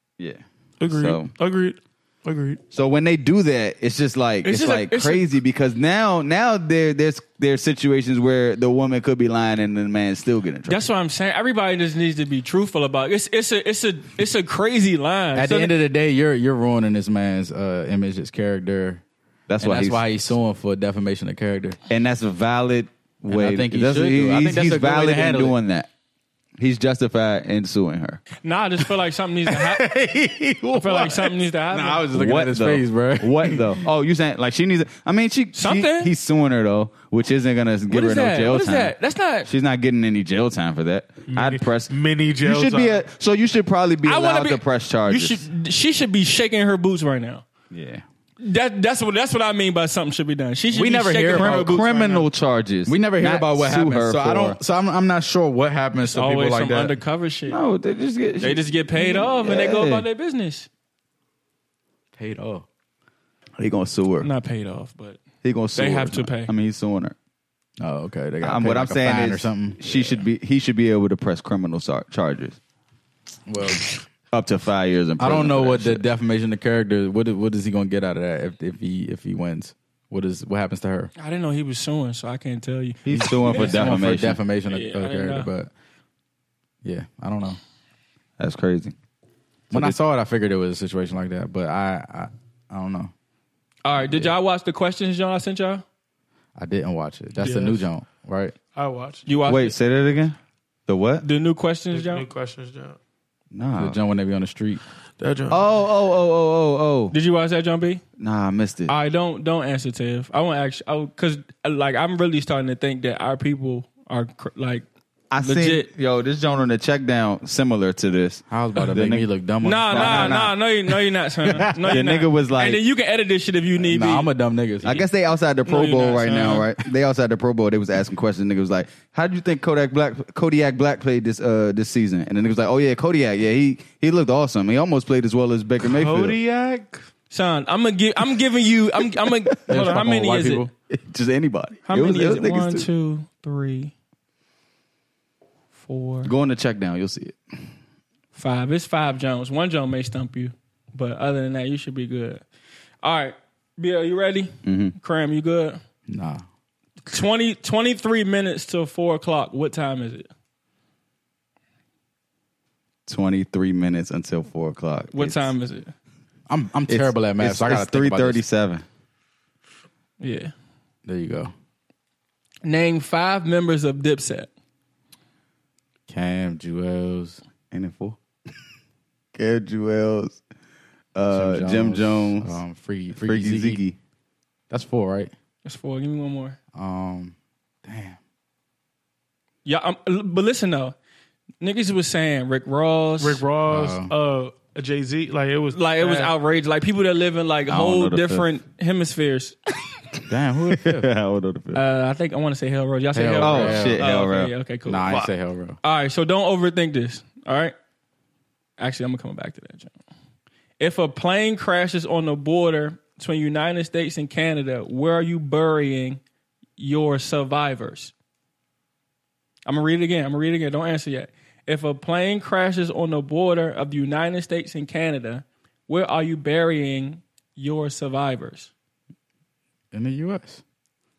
Yeah. Agreed. So- Agreed. Agreed. So when they do that, it's just like it's, just a- like it's a- crazy because now now there there's there's situations where the woman could be lying and the man still getting in trouble. That's what I'm saying. Everybody just needs to be truthful about it. it's it's a it's a it's a crazy line. At So the end of the day, you're you're ruining this man's uh, image, his character. That's and why that's he's why he's suing for defamation of character. and that's a valid way. I think he that's, should do it. I he's, think that's he's a good way to valid in handle it. doing that. He's justified in suing her. nah, I just feel like something needs to happen. I feel like something needs to happen. was just looking what at his though? face, bro. What though? Oh, you saying like she needs? I mean, she she- Something? he's suing her though, which isn't gonna give what her is no that? jail What is time. that? That's not. She's not getting any jail time for that. I'd press. Mini You jail. should be a, so. You should probably be uh, I want allowed to be to press charges. You should. She should be shaking her boots right now. yeah. That that's what that's what I mean by something should be done. She should. We be never shaking hear her about boots right now. criminal charges. We never hear Not about what sue happens, her so I for- don't. So I'm I'm not sure what happens to people Always like some that. undercover shit. No, they just get They just get paid off and they go Yeah. about their business. Paid off. He gonna sue her. Not paid off, but He gonna sue They her. have to pay. I mean, he's suing her. Oh, okay. They got Um, what I'm saying or is, something. she should be. He should be able to press criminal sar- charges Well, up to five years in I prison. don't know for that what the shit. defamation of character. What is- what is he gonna get out of that if, if he if he wins? What is what happens to her? I didn't know he was suing, so I can't tell you. he's suing for Someone defamation. for defamation of, Yeah, of I didn't character, know. but yeah, I don't know. That's crazy. When I saw it, I figured it was a situation like that, but I I, I don't know. All right, did y'all watch the questions, John? I sent y'all. I didn't watch it. That's the new Yes. joint, right? I watched. You watched Wait, it? say that again. The what? the new questions, Any John? questions, John? The Nah. Oh, joint when they be on the street. That John. oh, oh, oh, oh, oh. Did you watch that, John B? Nah, I missed it. I don't don't answer Tiff. I won't actually because like I'm really starting to think that our people are cr- like I seen legit. yo this joint on the check down similar to this. I was about to The make nigga- me look dumb. on nah the nah, nah nah nah. no you no you're not son. No, The you're not. nigga was like- and then you can edit this shit if you need nah. be. I'm a dumb niggas. I guess they outside the Pro No, you're Bowl not, right son. now, right? They outside the Pro Bowl. They was asking questions. Nigga was like, "How do you think Kodak Black Kodiak Black played this uh this season?" And the nigga was like, "Oh yeah, Kodiak. Yeah, he he looked awesome. He almost played as well as Baker Mayfield." Kodiak. Sean, I'm gonna give. I'm giving you. I'm. I'm gonna. hold on, how many is it? Just anybody. How It was- many it is was it? niggas One, too. two, three, four, Go on the check down. You'll see it. five. It's five Jones. One Jones may stump you, but other than that, you should be good. All right, Bill, you ready? Mm-hmm. Cram, you good? Nah. 20, 23 minutes till four o'clock. What time is it? 23 minutes until 4 o'clock. What It's- time is it? I'm I'm it's- terrible at math. It's, So I gotta it's think about this. 337. Yeah. There you go. Name five members of Dipset. Cam, Jewels, Ain't it 4? Kev Jewels, uh, Jim Jones, um, Free Freaky, Freaky Ziggy. Ziggy. That's four, right? That's four. Give me one more. Um, damn. Yeah, I'm, but listen though, niggas was saying Rick Ross, Rick Ross, uh, Jay Z. Like it was like it was bad. outrageous. Like people that live in like don't whole know the fifth. different hemispheres. Damn, who the fifth? I don't know the fifth. Uh, I think I want to say Hell Road. Y'all say Hell, Hell Road. Road. Oh, shit, Oh, Hell okay, Road. yeah, okay, cool. Nah, I didn't say hell, bro. All right, so don't overthink this. All right. Actually, I'm coming back to that. John. If a plane crashes on the border between United States and Canada, where are you burying your survivors? I'm gonna read it again. I'm gonna read it again. Don't answer yet. If a plane crashes on the border of the United States and Canada, where are you burying your survivors? In the U.S.